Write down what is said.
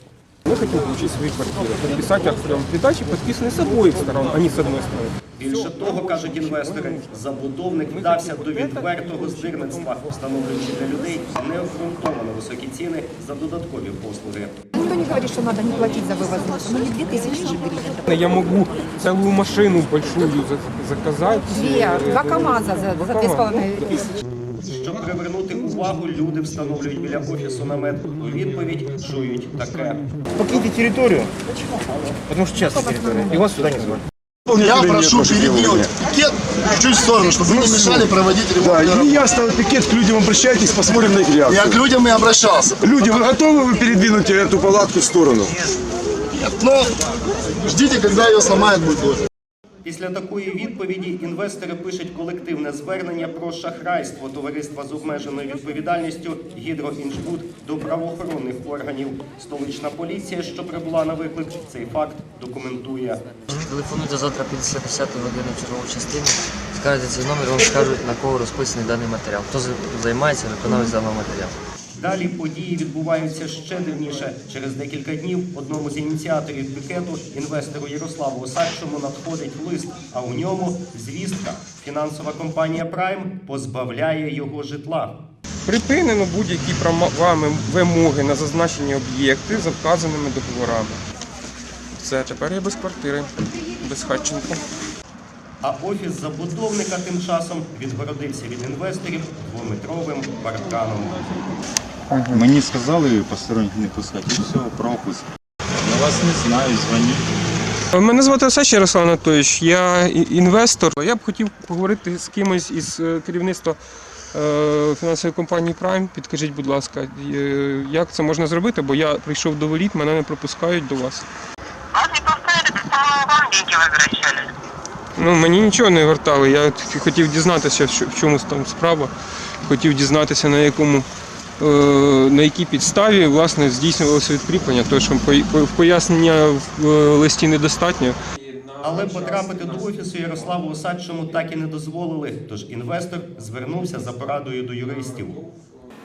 Мы хотим получить свои квартиры, подписать акт передачи, подписанный с обоих сторон, а не с одной стороны. Більше того, кажуть інвестори, забудовник вдався до відвертого здирництва, встановлюючи для людей необґрунтовано високі ціни за додаткові послуги. Ніхто не говорить, що треба не платити за вывоз. Ну не 2000 рублей. Я можу цілу машину большую заказати. Дві, два КАМАЗа за, за две с половиной. Щоб привернути увагу, люди встановлюють біля офісу намет. У відповідь чують таке. Покиньте територію, тому що частна територія. І вас сюди не звали. Я прошу перебить пакет чуть в сторону, чтобы вы не ну, мешали ну. проводить ремонт. Да, я ясно, пакет к людям обращайтесь, посмотрим на их реакцию. Я к людям и обращался. Люди, вы готовы вы передвинуть эту палатку в сторону? Нет, но ждите, когда ее сломают будет. Після такої відповіді інвестори пишуть колективне звернення про шахрайство товариства з обмеженою відповідальністю «Гідроінжбуд» до правоохоронних органів. Столична поліція, що прибула на виклик, цей факт документує. Телефонуйте завтра 50 годину в чергову частину, скажете цей номер, вам скажуть на кого розписаний даний матеріал. Хто за- займається виконавець даного матеріалу. Далі події відбуваються ще дивніше. Через декілька днів одному з ініціаторів пікету, інвестору Ярославу Осадчому, надходить лист, а у ньому звістка. Фінансова компанія Прайм позбавляє його житла. Припинено будь-які правами вимоги на зазначені об'єкти за вказаними договорами. Все, тепер я без квартири, без хатченка. А офіс забудовника тим часом відгородився від інвесторів двометровим парканом. Мені сказали посторонніх не пускати, і все, пропуск. Я вас не знаю, дзвоніть. Мене звати Осадчий Ярослав Анатолійович, я інвестор. Я б хотів поговорити з кимось із е, керівництва е, фінансової компанії Prime. Підкажіть, будь ласка, е, як це можна зробити, бо я прийшов до воліт, мене не пропускають до вас. Вас не так, по-моему, вам деньги возвращали. Ну, мені нічого не вертали. Я хотів дізнатися, в чому там справа. Хотів дізнатися, на якому. Е, На якій підставі власне здійснювалося відкріплення, тому що по- по- пояснення в листі недостатньо. Але потрапити до офісу Ярославу Осадчому так і не дозволили. Тож інвестор звернувся за порадою до юристів.